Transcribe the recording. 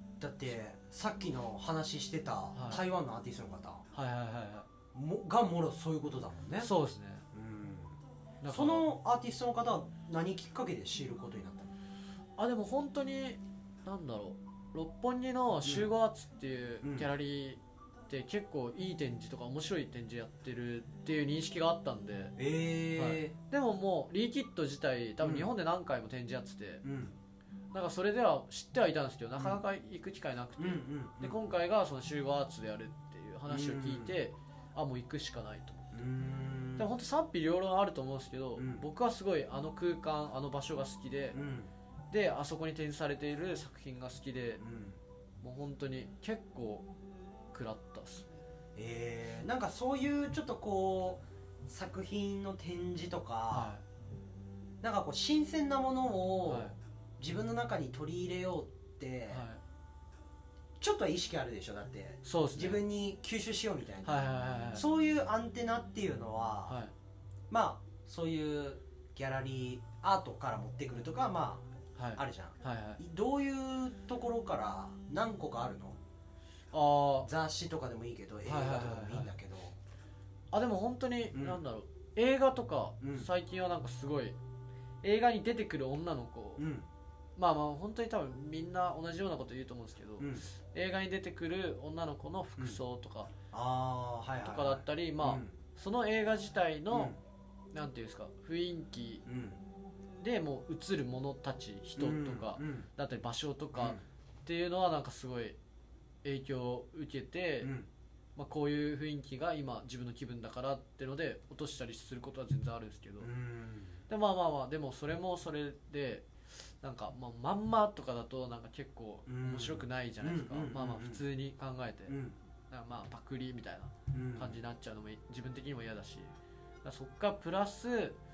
だってさっきの話してたい台湾のアーティストの方はいはいはいもがもろそういうことだもんはねいそうですねうんだからそのアーティストの方は何きっかけで知ることになったのあでも本当になんだろう六本木の集合アーツっていううんギャラリーって結構いい展示とか面白い展示やってるっていう認識があったんでええでももうリーキッド自体多う分ん日本で何回も展示やってて、うんなんかそれでは知ってはいたんですけどなかなか行く機会なくて、うんうんで今回がその集合アーツでやるっていう話を聞いて、あもう行くしかないとうーんでも本当賛否両論あると思うんですけど、うん僕はすごいあの空間あの場所が好きで、うんであそこに展示されている作品が好きでうんもう本当に結構食らったっすえー、なんかそういうちょっとこう作品の展示とか、はなんかこう新鮮なものいをはい自分の中に取り入れようって、はいちょっとは意識あるでしょだってそうですね自分に吸収しようみたいな、はいはいはいはいそういうアンテナっていうのは、はいまあそういうギャラリーアートから持ってくるとかまはいああるじゃん、はいはいどういうところから何個かあるのあー雑誌とかでもいいけど映画とかでもいいんだけど、あでも本当に、うんなんだろう映画とか、うん最近はなんかすごい映画に出てくる女の子、うんまあまあ本当に多分みんな同じようなこと言うと思うんですけど、うん映画に出てくる女の子の服装とか、ああはいはい、とはい、かだったり、まあ、その映画自体うん、の、なんていうんですか雰囲気うん、でもう映るものたち人とか、うんうんだったり場所とかっていうのはなんかすごい影響を受けて、うんうんまあ、こういう雰囲気が今自分の気分だからってので落としたりすることは全然あるんですけど、うんでまあまあまあでもそれもそれでなんか、まあ、まんまとかだとなんか結構うん面白くないじゃないですか、うんうんうんうんまあまあ普通に考えて、うんなんかまあパクリみたいうんな感じになっちゃうのもい自分的にも嫌だしだからそっからプラス